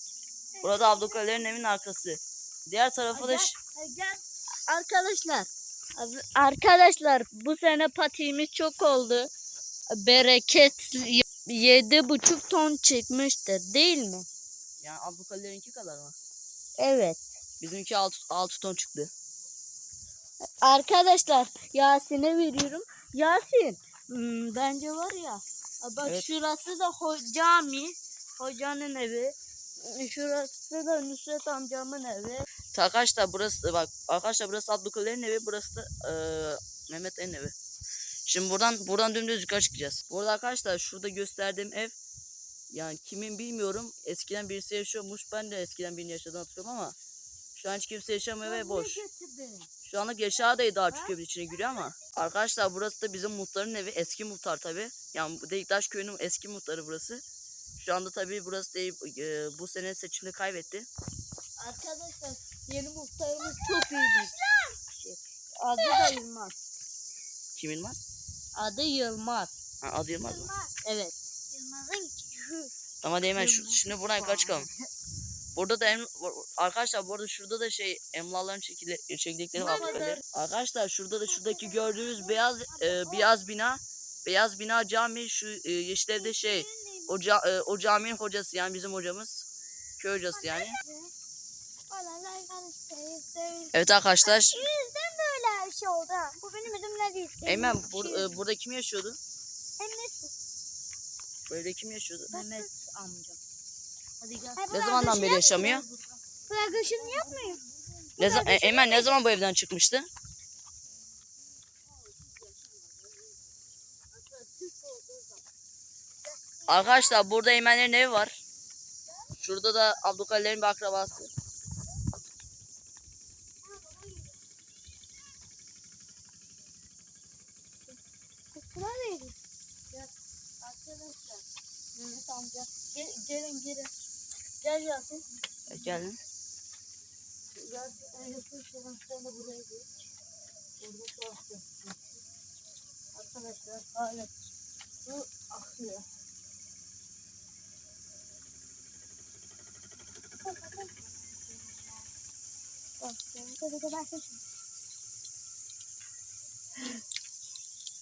Burada Abdülkadir'lerin evinin arkası. Diğer tarafı da. Arkadaşlar arkadaşlar bu sene patiğimiz çok oldu. Bereket yedi buçuk ton çıkmıştır değil mi? yani Abdülkadir'lerinki kadar mı? Evet. Bizimki 6, 6 ton çıktı. Arkadaşlar Yasin'e veriyorum. Yasin hmm, bence var ya bak Evet. şurası da ho- cami. Hocanın evi. Şurası da Nusret amcamın evi. Arkadaşlar burası bak arkadaşlar burası Abdülkadir'in evi burası da eee Mehmet E'nin evi. Şimdi buradan buradan dümdüz yukarı çıkacağız. Burada arkadaşlar şurada gösterdiğim ev yani kimin bilmiyorum. Eskiden birisi yaşıyormuş. Ben de eskiden birinin yaşadığını hatırlıyorum ama şu an hiç kimse yaşamıyor ve boş. Şu anlık Yaşar dayı daha çok evin içine giriyor ama arkadaşlar burası da bizim muhtarın evi. Eski muhtar tabi. Yani Deliktaş köyünün eski muhtarı burası. Şu anda tabi burası değil, e, bu sene seçimde kaybetti. Arkadaşlar yeni muhtarımız çok iyi bir şey. Adı da Yılmaz. Kim Yılmaz? Adı Yılmaz. Ha, adı Yılmaz mı? Evet. Yılmaz'ın. Ama değil mi? Şu, şimdi buradan yukarı çıkalım. Burada da em, arkadaşlar bu arada şurada da şey emlaların çekile, çekirdekleri var. Arkadaşlar şurada da şuradaki gördüğünüz beyaz e, beyaz bina beyaz bina cami şu e, yeşil evde şey o, ca- e, o caminin hocası yani bizim hocamız köy hocası yani. Evet arkadaşlar Yüzden böyle bir şey oldu. Bu benim yüzümden değil. Eymen bur- e, burada kim yaşıyordu? Emre su. Böyle kim yaşıyordu? Mehmet amca. Hadi gel. Hayır, Ne zamandan beri yaşamıyor? Bunlar dışını yapmıyor. Ne za- e, Eymen ne zaman bu evden çıkmıştı? Arkadaşlar burada Eymenlerin evi var. Şurada da Abdülkadir'lerin bir akrabası. Kutular neydi? Arkadaşlar Mehmet amca. Gel, gelin gelin. Gel Yasin. E, geldin. Yasin en yakın sen de buraya geç. Burada akıyor. Arkadaşlar hala su akıyor. Bak, dur dur ben seçeyim.